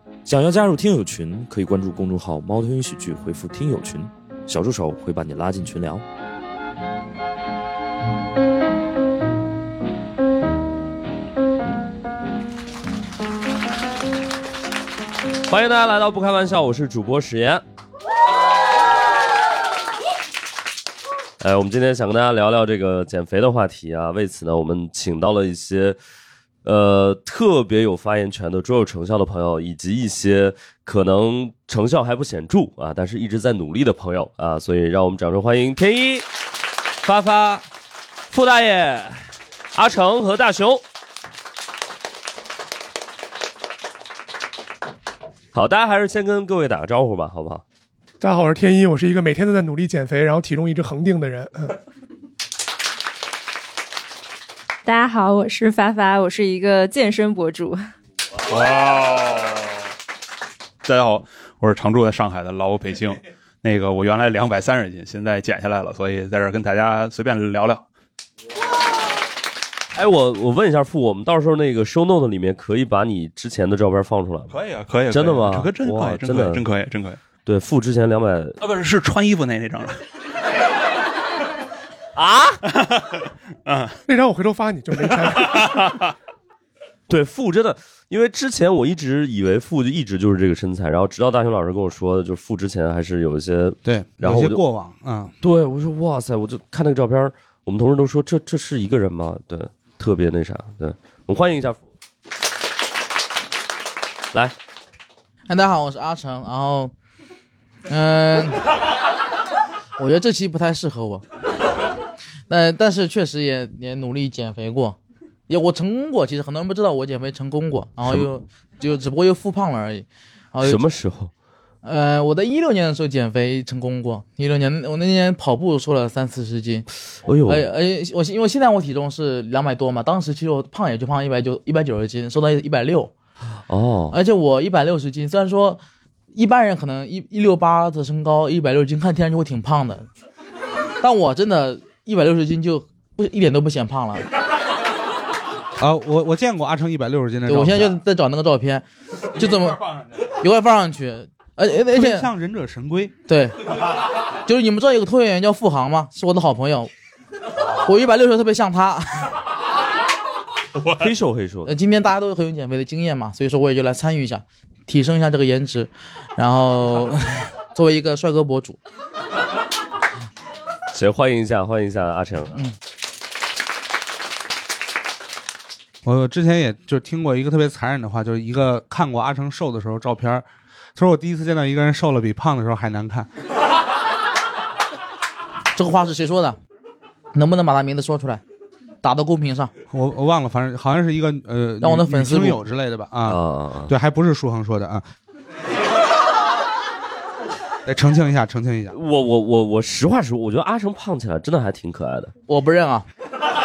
想要加入听友群，可以关注公众号“猫头鹰喜剧”，回复“听友群”，小助手会把你拉进群聊。欢迎大家来到《不开玩笑》，我是主播史岩。哎，我们今天想跟大家聊聊这个减肥的话题啊。为此呢，我们请到了一些呃特别有发言权的、卓有成效的朋友，以及一些可能成效还不显著啊，但是一直在努力的朋友啊。所以，让我们掌声欢迎天一、发发、傅大爷、阿成和大熊。好，大家还是先跟各位打个招呼吧，好不好？大家好，我是天一，我是一个每天都在努力减肥，然后体重一直恒定的人。嗯，大家好，我是发发，我是一个健身博主。哇！哦大家好，我是常住在上海的老北京。那个我原来两百三十斤，现在减下来了，所以在这儿跟大家随便聊聊。哎，我我问一下傅，我们到时候那个 show note 里面可以把你之前的照片放出来吗？可以啊，可以啊，真的吗？可真可哇以，真可的以，真可以，真可以。对，付之前两百啊，不是，是穿衣服那那张了。啊，嗯，那张我回头发你就没 删。对，付真的，因为之前我一直以为付就一直就是这个身材，然后直到大雄老师跟我说，就是付之前还是有一些对，然后我有些就过往，嗯，对我说哇塞，我就看那个照片，我们同事都说这这是一个人吗？对，特别那啥，对，我们欢迎一下付，来，嗨，哎大家好，我是阿成。然后，嗯、我觉得这期不太适合我，但但是确实也也努力减肥过，也我成功过。其实很多人不知道我减肥成功过，然后什又就只不过又复胖了而已。然后又什么时候？呃，我在一六年的时候减肥成功过，一六年我那年跑步瘦了三四十斤，哎呦，哎哎，我因为现在我体重是两百多嘛，当时其实我胖也就胖一百九一百九十斤，瘦到一百六，哦，而且我一百六十斤，虽然说一般人可能一一六八的身高，一百六十斤看天上去会挺胖的，但我真的一百六十斤就不一点都不显胖了。啊，我我见过阿成一百六十斤的对照片，我现在就在找那个照片，就怎么一块放上去，而且而特且别像忍者神龟，对，就是你们知道有个脱口秀演员叫付航吗？是我的好朋友， 我一百六十特别像他。 黑瘦黑瘦的呃，今天大家都有很有减肥的经验嘛，所以说我也就来参与一下，提升一下这个颜值，然后 作为一个帅哥博主。行，欢迎一下，欢迎一下阿成，嗯我之前也就听过一个特别残忍的话，就是一个看过阿成瘦的时候照片儿，他说我第一次见到一个人瘦了比胖的时候还难看。 这个话是谁说的？能不能把他名字说出来？打到公屏上。我我忘了，反正好像是一个呃，让我的女粉丝女听录友之类的吧啊啊，啊啊，对，还不是舒恒说的啊。 得澄清一下，澄清一下， 我我我我实话实说，我觉得阿成胖起来真的还挺可爱的。我不认啊，